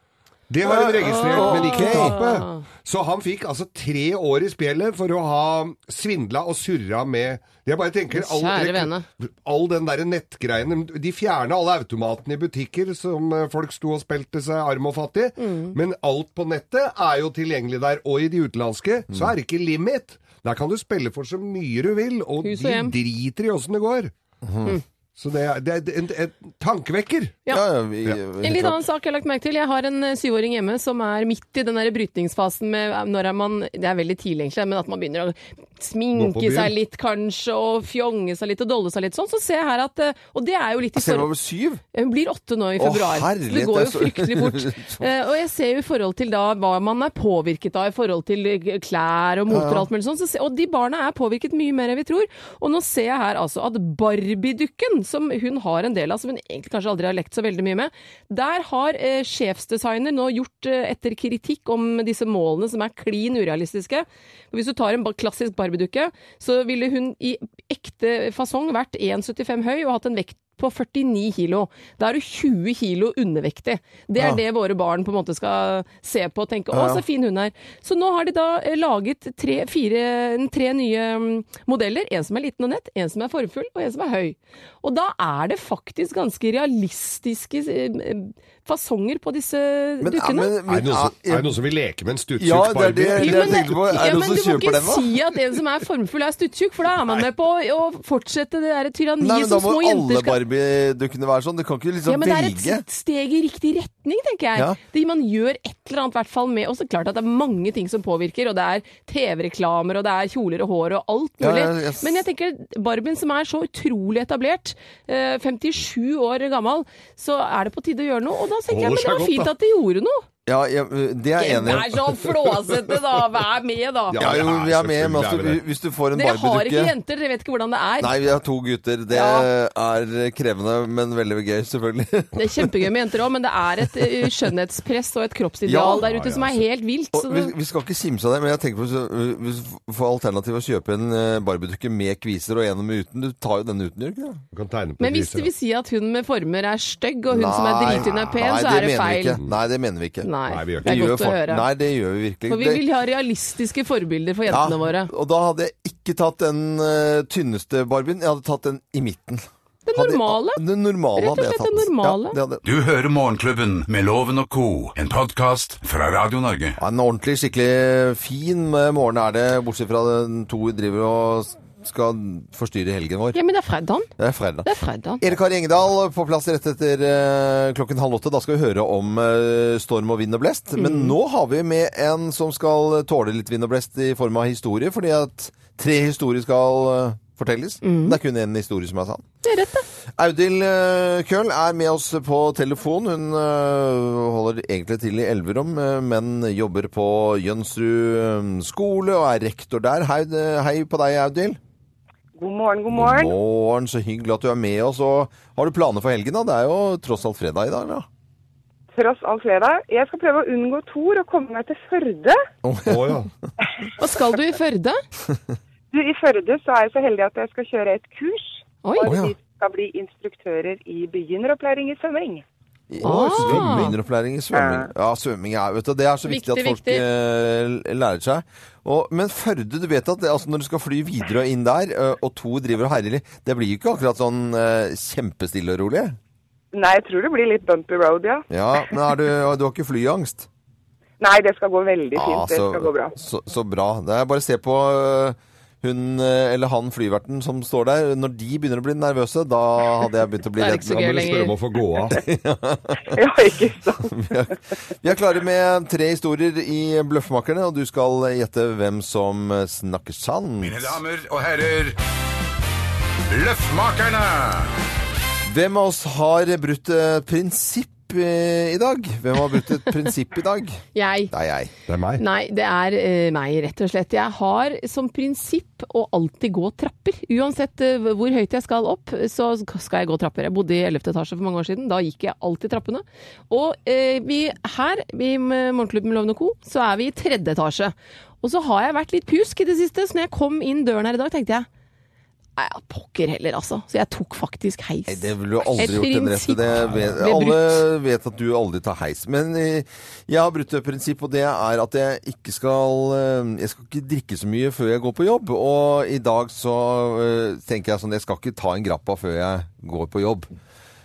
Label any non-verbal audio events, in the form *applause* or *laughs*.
Det har hun registrert, men ikke tapet. Så han fikk altså tre år i spjeldet for å ha svindla og surra med Jeg bare tenker all, all den derre nettgreiene De fjerna alle automatene i butikker som eh, folk sto og spilte seg arm og fattig. Mm. Men alt på nettet er jo tilgjengelig der. Og i de utenlandske så er det ikke limit. Der kan du spille for så mye du vil, og de driter i åssen det går. Så det er, det er en, en tankevekker. Ja. ja, vi, En litt annen sak jeg har lagt merke til. Jeg har en eh, syvåring hjemme som er midt i den der brytningsfasen med eh, når er man Det er veldig tidlig, egentlig, men at man begynner å sminke seg litt, kanskje, og fjonge seg litt og dolle seg litt sånn. Så ser jeg her at eh, Og det er jo litt i Ser du over syv? Hun blir åtte nå i Å, februar. det herlighet, går det er jo fryktelig fort. *laughs* Eh, og jeg ser jo i forhold til da hva man er påvirket av i forhold til eh, klær og moter og alt mulig sånn. Så og de barna er påvirket mye mer enn vi tror. Og nå ser jeg her altså at Barbie-dukken, som hun har en del av, som hun egentlig kanskje aldri har lekt så veldig mye med, der har eh, sjefsdesigner nå gjort eh, etter kritikk om disse målene som er klin urealistiske. Hvis du tar en klassisk Barbie-dukke, så ville hun i ekte fasong vært 1,75 høy og hatt en vekt på 49 kilo. Da er du 20 kilo undervektig. Det er Ja. det våre barn på en måte skal se på og tenke 'Å, så fin hun er'. Så nå har de da eh, laget tre, fire, tre nye mm, modeller. En som er liten og nett, en som er formfull, og en som er høy. Og da er det faktisk ganske realistiske eh, fasonger på disse Men, ja, dukkene. men, Er det som, er det noen som vil leke med en stuttjukk Ja, det er det- det det tenkte på. Ja, men du må ikke den, si at en som er formfull er stuttjukk, for da er man med på å fortsette det der tyranniet men Da som må små jenter alle skal Barbie-dukkene være sånn. Du kan ikke liksom ja, men det er et steg i riktig retning, tenker jeg. Ja. Det man gjør et eller annet, hvert fall med Og så klart at det er mange ting som påvirker, og det er TV-reklamer, og det er kjoler og hår og alt mulig. ja, yes. Men jeg tenker Barbien som er så utrolig etablert, eh, 57 år gammel, så er det på tide å gjøre noe. Og da tenker jeg men det var godt, fint da. at de gjorde noe. Ja, jeg, det er jeg enig Vær i. så flåsete, da! Vær med, da! Ja, jo, vi er med, men altså, det. hvis du får en Dere har ikke jenter, dere vet ikke hvordan det er. Nei, vi har to gutter. Det Ja. er krevende, men veldig gøy, selvfølgelig. Det er kjempegøy med jenter òg, men det er et eh, skjønnhetspress og et kroppsideal Ja. der ute som er helt vilt. Og Så vi, vi skal ikke simse av det, men jeg tenker på så- hvis du får alternativet å kjøpe en eh, med kviser og en med uten. Du tar jo den uten, gjør du ikke det? Men hvis det vil si at hun med former er stygg, og hun som er Nei, er pen, nei, så er det mener feil. ikke. Nei, det mener vi ikke. Nei, Nei, vi gjør ikke det er godt å høre. Nei, det gjør vi virkelig. For vi vil ha realistiske forbilder for jentene våre. Og da hadde jeg ikke tatt den uh, tynneste Barbien, jeg hadde tatt den i midten. Det Hadde- normale. Den normale Rett og hadde slett det normale. Ja, det hadde. Du hører Morgenklubben med Loven og co., en podkast fra Radio Norge. Ja, en ordentlig, skikkelig fin eh, morgen er det, bortsett fra den to driver og skal forstyrre helgen vår. Ja, men det er fredag. Det er fredag. Det er fredagen. Erik Kari Engedal på plass rett etter uh, klokken halv åtte. Da skal vi høre om uh, storm og vind og blest. Mm. Men nå har vi med en som skal tåle litt vind og blest i form av historie, fordi at tre historier skal uh, fortelles. Mm. Det er kun én historie som er sann. Det er rett, det. Audhild Køhl er med oss på telefon. Hun holder egentlig til i Elverum, men jobber på Jønsrud skole og er rektor der. Hei, hei på deg, Audhild. God morgen, god morgen. God morgen, så hyggelig at du er med oss. Og har du planer for helgen? da? Det er jo tross alt fredag i dag. da. Tross alt fredag. Jeg skal prøve å unngå Tor og komme meg til Førde. Oh, ja. Og *laughs* skal du i Førde? Du, I Førde så er jeg så heldig at jeg skal kjøre et kurs. Oi. Og vi skal bli instruktører i begynneropplæring i svømming. Ah. Begynneropplæring i svømming. Ja, svømming er, vet du, det er så viktig, Viktig, at folk viktig. lærer seg. Og, men Førde, du vet at det, altså når du skal fly videre og inn der, og to driver og herjer det blir jo ikke akkurat sånn uh, kjempestille og rolig. Nei, jeg tror det blir litt bumpy road, ja. Ja, men du, du har ikke flyangst? Nei, det skal gå veldig fint. Ja, det skal gå bra. Så, så bra. Det er bare å se på øh, hun øh, eller han flyverten som står der. Når de begynner å bli nervøse, da hadde jeg begynt å bli *laughs* Det er redd. Da må du spørre om å få gå av. *laughs* Ja, *laughs* ikke sant. Vi er klare med tre historier i Bløffmakerne, og du skal gjette hvem som snakker sant. Mine damer og herrer, Bløffmakerne! Hvem av oss har brutt et prinsipp eh, i dag? Hvem har brutt et *laughs* prinsipp i dag? Jeg. Det er jeg. Det er meg. Nei, det er uh, meg, rett og slett. Jeg har som prinsipp å alltid gå trapper. Uansett uh, hvor høyt jeg skal opp, så skal jeg gå trapper. Jeg bodde i 11. etasje for mange år siden. Da gikk jeg alltid trappene. Og uh, vi her i Morgenklubben Loven og Co. så er vi i tredje etasje. Og så har jeg vært litt pjusk i det siste, så når jeg kom inn døren her i dag, tenkte jeg Nei, ja, pokker heller, altså. Så jeg tok faktisk heis. Nei, det ville du aldri Et gjort, Henriette. Det vet, alle vet at du aldri tar heis. Men eh, jeg har brutt et prinsipp, og det er at jeg ikke skal eh, Jeg skal ikke drikke så mye før jeg går på jobb. Og i dag så eh, tenker jeg sånn Jeg skal ikke ta en grappa før jeg går på jobb.